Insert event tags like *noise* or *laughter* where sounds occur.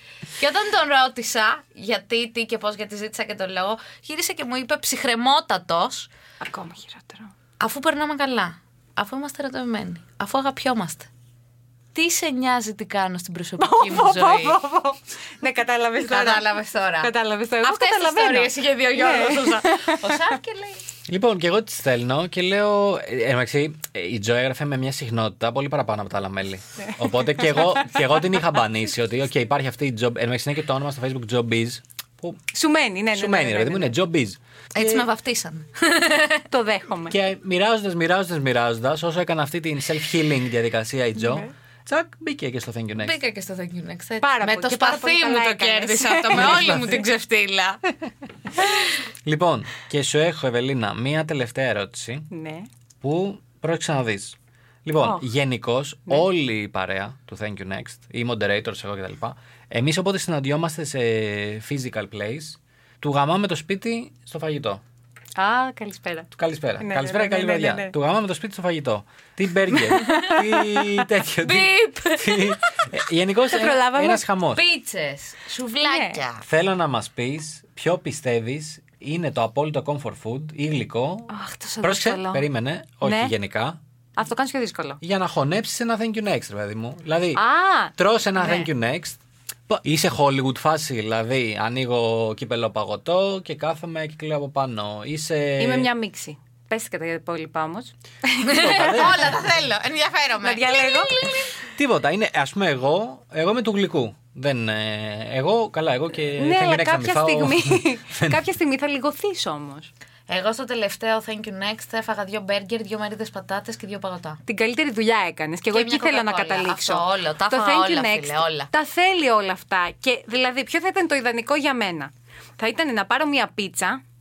και όταν τον ρώτησα γιατί, τι και πώ, γιατί ζήτησα και τον λόγο, γύρισε και μου είπε ψυχρεμότατο, Ακόμα χειρότερο. αφού περνάμε καλά. Αφού είμαστε ερωτευμένοι. Αφού αγαπιόμαστε. Τι σε νοιάζει τι κάνω στην προσωπική μου ζωή. Ναι, κατάλαβε τώρα. Κατάλαβε τώρα. Κατάλαβε τώρα. Εγώ Αυτέ τι καταλαβαίνω. ιστορίε είχε δύο Γιώργο. Ναι. Ο Σάρ και λέει. Λοιπόν, και εγώ τι στέλνω και λέω. ε, Εν τω μεταξύ, ε, η Τζο έγραφε με μια συχνότητα πολύ παραπάνω από τα άλλα μέλη. Ναι. Οπότε και εγώ, και εγώ την είχα μπανίσει ότι okay, υπάρχει αυτή η Τζο. Εν τω μεταξύ, είναι και το όνομα στο Facebook Joe Biz. Που Σου μένει, ναι, ναι. σου ναι, μένει, ναι, ρε, ναι, δεν μου ναι. είναι Joe Biz. Έτσι με βαφτίσαν. Το δέχομαι. Και μοιράζοντα, μοιράζοντα, μοιράζοντα, όσο έκανε αυτή την self-healing διαδικασία η Ναι. Τζο, τσακ μπήκε και στο Thank you next. Μπήκα και στο Thank you next. έτσι. Πάρα με πολύ- το και πάρα πολύ σπαθί μου καλά το έκανες. Ναι. κέρδισα αυτό, *laughs* με όλη μου την ξεφτύλα. Λοιπόν, και σου έχω, Ευελίνα, μία τελευταία ερώτηση. Ναι. που πρόκειται να δει. Λοιπόν, Oh. γενικώ όλη η παρέα του Thank you Next, οι moderators, εγώ κτλ. Εμεί όποτε συναντιόμαστε σε physical place, του γαμάμε το σπίτι στο φαγητό. Α, καλησπέρα. Του καλησπέρα. Ναι, ναι, καλησπέρα, ναι, ναι, καλή ναι, ναι, βραδιά. ναι. Του γαμάμε το σπίτι στο φαγητό. Τι *laughs* μπέργκερ. τι τέτοιο. τι- τι- Ε, Γενικώ προλάβαμε. ένα χαμό. Πίτσε, σουβλάκια. Θέλω να μα πει ποιο πιστεύει είναι το απόλυτο comfort food ή γλυκό. Αχ, τόσο Πρόσεξε, δύσκολο. περίμενε. Όχι Ναι. γενικά. Αυτό κάνει πιο δύσκολο. για να χωνέψει ένα thank you next, ρε παιδί μου. Δηλαδή, Α, ναι. τρως ένα thank you next. πα- Είσαι Hollywood φάση, δηλαδή ανοίγω κύπελο παγωτό και κάθομαι και κλαίω από πάνω. Είσαι. είμαι μια μίξη. Πες και τα υπόλοιπα όμω. τίποτα, δεν- Όλα τα θέλω. Ενδιαφέρομαι. Να διαλέγω. Τίποτα. Είναι, α πούμε, εγώ, εγώ είμαι του γλυκού. Δεν, ε, εγώ, καλά, εγώ και Ναι, thank you αλλά next θα κάποια *laughs* μυθάω. στιγμή. Κάποια στιγμή θα λιγοθεί όμω. Εγώ στο τελευταίο Thank you Next έφαγα δύο μπέργκερ, δύο μερίδε πατάτε και δύο παγωτά. Την καλύτερη δουλειά έκανε. Και εγώ Και εκεί μια ήθελα να Coca-Cola. καταλήξω. Αυτό όλο. Τα το έφαγα thank you όλα, next. φίλε, όλα. Τα θέλει όλα αυτά. Και δηλαδή, ποιο θα ήταν το ιδανικό για μένα. Θα ήταν να πάρω μια πίτσα